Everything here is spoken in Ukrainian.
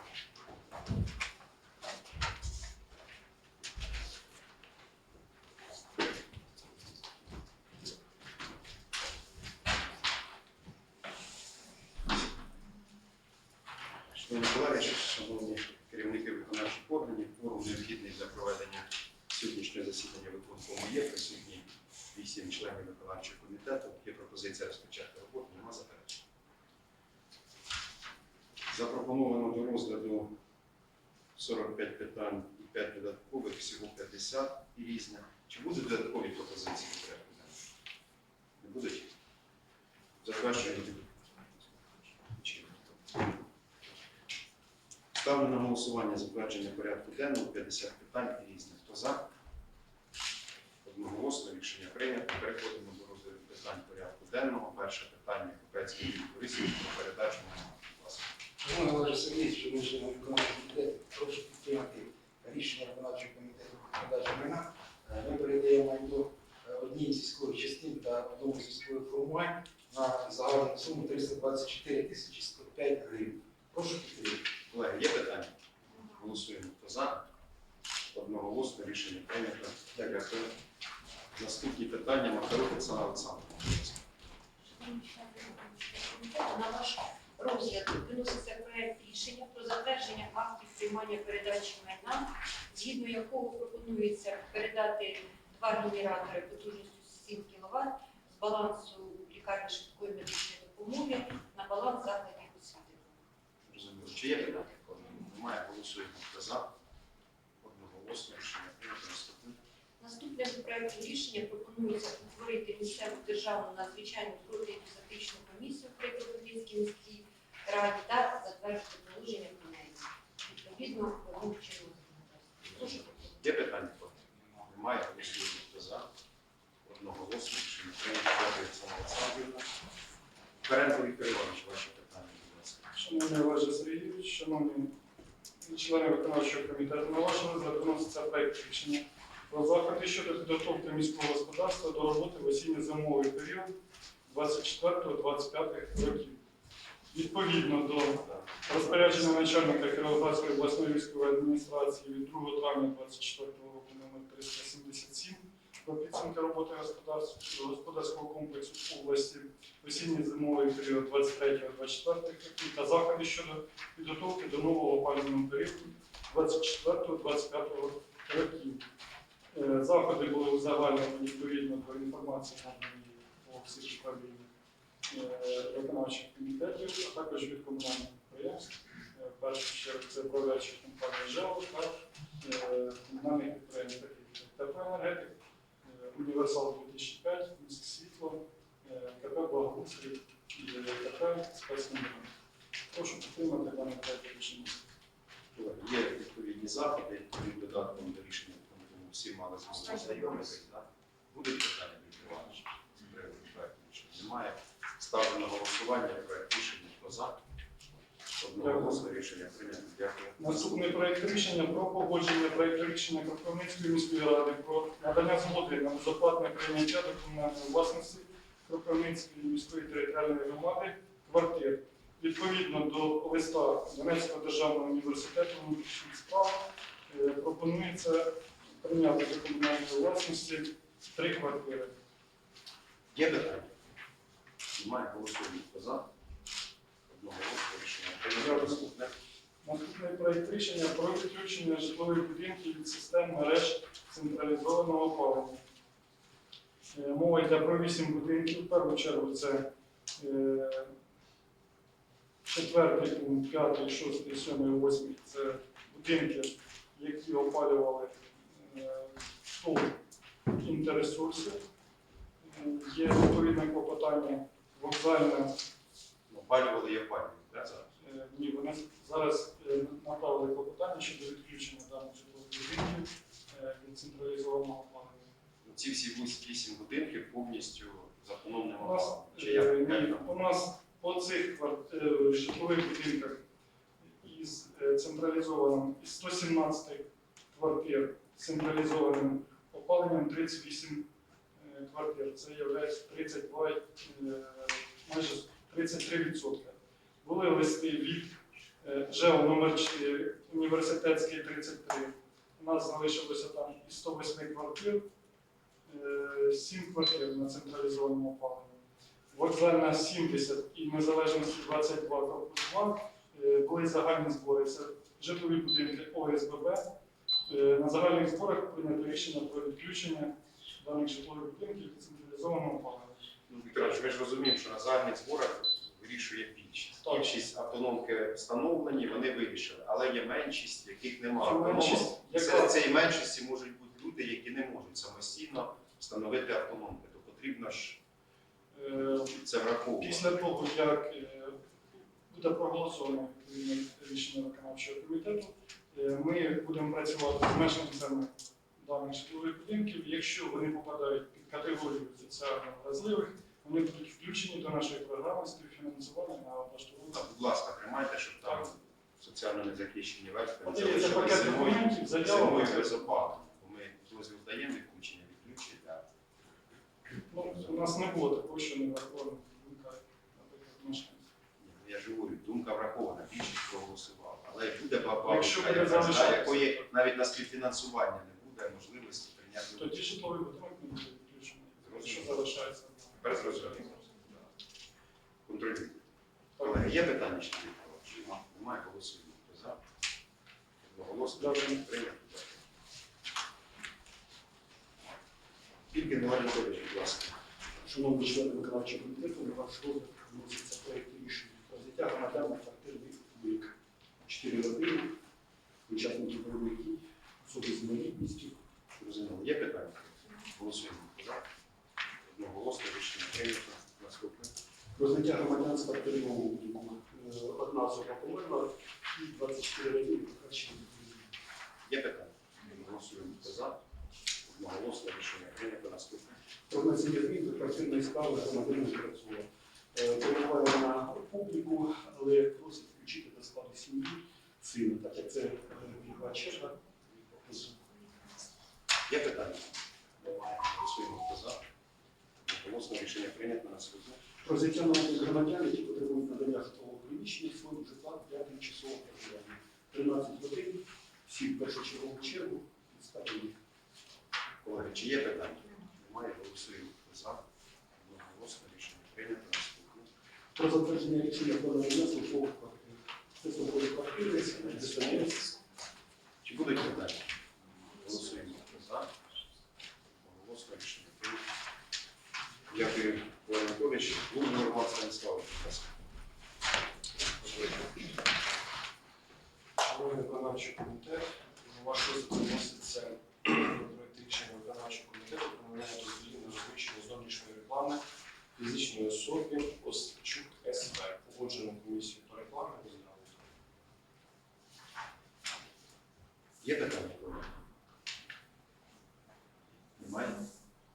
Шановні колеги, шановні керівники виконавчих органів, форум необхідний для проведення сьогоднішнього засідання виконкому є. Присутні вісім членів виконавчого комітету. Є пропозиція розпочати роботу, нема заперечень. Запропоновано до розгляду 45 питань і 5 додаткових, всього 50 і різне. Чи будуть додаткові пропозиції? Не будуть? Затверджуємо. Ставлю на голосування затвердження порядку денного 50 питань різних. Хто за? Одноголосно рішення прийнято. Переходимо до розгляду питань порядку денного. Перше питання Купецький користує про передачу на члени прошу підтримати рішення виконавчого комітету про продажу майна. Е, Ми передаємо майно е, одній з військових частин та одному з формувань на загальну суму 324 тисячі 105 гривень. Прошу підтримати. Колеги, є питання? Голосуємо. Хто за? Одноголосно рішення прийнято. Дякую. Наступні питання Макарук Оксана Олександровна. На ваш розгляд виноситься проект рішення про затвердження актів приймання передачі майна, згідно якого пропонується передати два генератори потужністю 7 кВт з балансу лікарні швидкої медичної допомоги на баланс закладів. Чи є питання? Немає. Голосуємо. Хто за? Одноголосно рішення прийнято. Наступне. Наступним проектом рішення пропонується утворити місцеву державну надзвичайну профілактичну комісію при Кропивницькій міській раді та затвердити положення про неї. Відповідно, підтримати. Є питання? Немає. Голосуємо. Хто за? Одноголосно рішення прийнято. Дякую, Оксана Олександрівна. Каренко Віктор Іванович, ласка. Шановний Олеже Сергійович, шановні члени виконавчого комітету, на виноситься проект рішення про заходи щодо підготовки міського господарства до роботи в осінньо-зимовий період 24-25 років. Відповідно до розпорядження начальника Кіровоградської обласної військової адміністрації від 2 травня 2024 року номер 377 про підсумки роботи господарського комплексу області осінньо-зимовий період 23-24 років та заходи щодо підготовки до нового опалювального періоду 24-25 років. Е, Заходи були узагальнені відповідно до інформації по всіх управліннях е, виконавчих комітетів, а також від комунальних підприємств. Е, В першу чергу це управляюча компанія ЖЕО та комунальних підприємств, таких Теплоенергетик, Універсал 2005, Міськ Світло, е, КП Благоустрій і КП спецкомбінат. Прошу підтримати дане проект рішення. Є відповідні заходи, відповідь додатком до рішення, тому всі мали змогу знайомитися. Будуть питання Віктор Іванович? з приводу проекту рішення? Немає. Ставлю на голосування проект рішення. Хто за? Одноголосно рішення прийнято. Дякую. Наступний проект рішення про погодження проекту рішення Кропивницької міської ради про надання згоди на безоплатне прийняття до комунальної власності Кропивницької міської територіальної громади квартир. Відповідно до листа Донецького державного університету внутрішніх справ е, пропонується прийняти до комунальної власності три квартири. Є питання? Немає. Голосуємо. Хто за? Рішення прийнято. Наступне. Наступний проект рішення про відключення житлових будинків від систем мереж централізованого опалення. Е, Мова йде про вісім будинків. В першу чергу це е, четвертий пункт, п'ятий, шостий, сьомий, восьмий. Це будинки, які опалювали е, ТОВ інтересурси. Е, Є відповідне клопотання вокзальне Опалювали і опалювали. Е, Ні, вони зараз е, направили клопотання щодо відключення даних житлових будинків е, від централізованого опалення. Ці всі вісь- вісім будинків повністю автономним е, там? у нас по цих е, житлових будинках із е, централізованим із 117 квартир з централізованим опаленням 38 е, квартир. Це є 32, е, майже 33%. Були листи від е, ЖЕО номер 4 університетський 33. У нас залишилося там із 108 квартир, 7 квартир на централізованому опаленні. Вокзальна 70 і незалежності 22 корпус 2 е, були загальні збори. Це житлові будинки ОСББ. Е, На загальних зборах прийнято рішення про відключення даних житлових будинків від централізованого опалення. Ну, Віктор, ми ж розуміємо, що на загальних зборах вирішує більшість. Більшість автономки встановлені, вони вирішили, але є меншість, яких немає. Меншість. Це, меншості можуть бути люди, які не можуть самостійно встановити автономки. То потрібно ж Е, це враховувати. Після того, як е, буде проголосовано рішення виконавчого комітету, е, ми будемо працювати з мешканцями даних житлових будинків. Якщо вони попадають під категорію соціально вразливих, вони будуть включені до нашої програми співфінансування на облаштування. Будь ласка, тримайте, щоб там соціально незахищені верстви не залишились пакет зимою, документів, зимою без опалення. Бо ми дозвіл даємо відключення, відключення. Ну, у нас не було такого, що не врахована думка, наприклад. Ні, Я ж говорю, думка врахована, більшість проголосувала. Але буде баба, Якщо буде залишатися. якої навіть на співфінансування не буде можливості прийняти. Тоді житловий будинок не буде відключений, що залишається. Зрозуміло. Контролюйте. Колеги, є питання ще від вас? Немає голосуємо. За? Одноголосно прийнято. Тільки Геннадій Анатолійович, будь ласка. Шановні члени виконавчого комітету, на ваш розгляд вноситься проєкт рішення про взяття громадян на квартирний облік. Чотири родини, учасники бойових дій, особи з інвалідністю. Зрозуміло. Є питання? Голосуємо. За? Одноголосно рішення прийнято. Наступне. Про взяття громадян обліку. Е, Одна особа померла і 24 родини покращені. Є питання? Голосуємо. За? Одноголосно рішення прийнято. Наступне. Про внесення змін до квартирної справи громадянина Крацова. Перебуває на обліку, але просить включити до складу сім'ї сина, так як це е, вікова черга. Є питання? Голосуємо. За? Одноголосно рішення прийнято. Наступне. Про облік громадян, які потребують надання житлового приміщення свого житла для тимчасового проживання. 13 годин, всі в першочергову чергу відставлені. Колеги, чи є питання? Немає. Голосуємо. За? Одноголосно рішення прийнято. Наступне. Про затвердження рішення про надання службових квартир. Це службові квартири, ДСНС. Чи будуть питання? Голосуємо. Хто за? Одноголосно рішення прийнято. Дякую, Олег Анатолійович. Лугин Роман Станіславович, будь ласка. Шановний виконавчий комітет, на ваш розгляд вноситься проект рішення виконавчого комітету про надання дозволів на розміщення зовнішньої реклами фізичної особі Осадчук СВ. Погоджено комісію по рекламі розглянуто. Є питання, колеги? Немає?